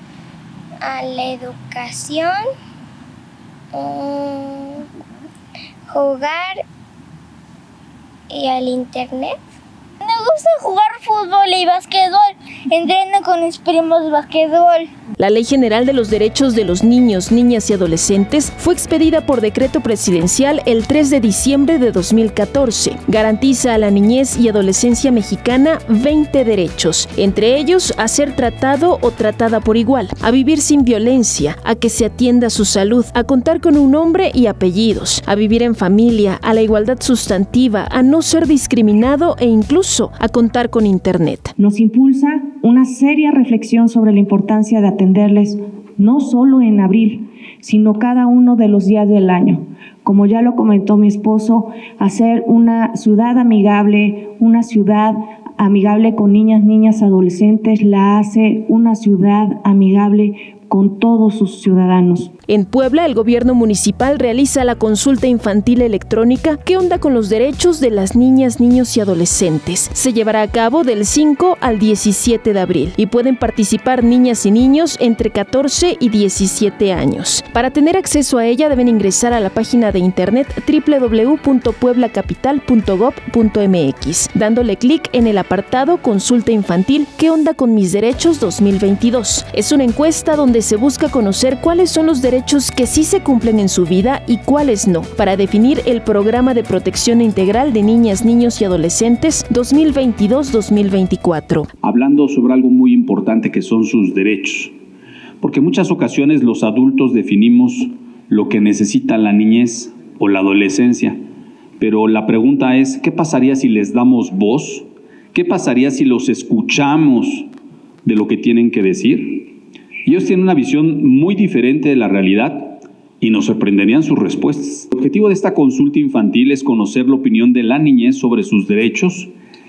a la educación, mm, jugar y al internet. Me gusta jugar fútbol y basquetbol. Entreno con mis primos basquetbol. La Ley General de los Derechos de los Niños, Niñas y Adolescentes fue expedida por decreto presidencial el 3 de diciembre de 2014. Garantiza a la niñez y adolescencia mexicana 20 derechos, entre ellos a ser tratado o tratada por igual, a vivir sin violencia, a que se atienda su salud, a contar con un nombre y apellidos, a vivir en familia, a la igualdad sustantiva, a no ser discriminado e incluso a contar con Internet. Nos impulsa una seria reflexión sobre la importancia de atender no solo en abril, sino cada uno de los días del año. Como ya lo comentó mi esposo, hacer una ciudad amigable, una ciudad amigable con niñas, niñas, adolescentes, la hace una ciudad amigable con todos sus ciudadanos. En Puebla, el gobierno municipal realiza la consulta infantil electrónica ¿Qué onda con los derechos de las niñas, niños y adolescentes? Se llevará a cabo del 5 al 17 de abril y pueden participar niñas y niños entre 14 y 17 años. Para tener acceso a ella deben ingresar a la página de internet www.pueblacapital.gov.mx, dándole clic en el apartado Consulta infantil ¿Qué onda con mis derechos 2022? Es una encuesta donde se busca conocer cuáles son los derechos que sí se cumplen en su vida y cuáles no, para definir el programa de protección integral de niñas, niños y adolescentes 2022-2024. Hablando sobre algo muy importante que son sus derechos, porque muchas ocasiones los adultos definimos lo que necesita la niñez o la adolescencia, pero la pregunta es, ¿qué pasaría si les damos voz? ¿Qué pasaría si los escuchamos de lo que tienen que decir? Ellos tienen una visión muy diferente de la realidad y nos sorprenderían sus respuestas. El objetivo de esta consulta infantil es conocer la opinión de la niñez sobre sus derechos,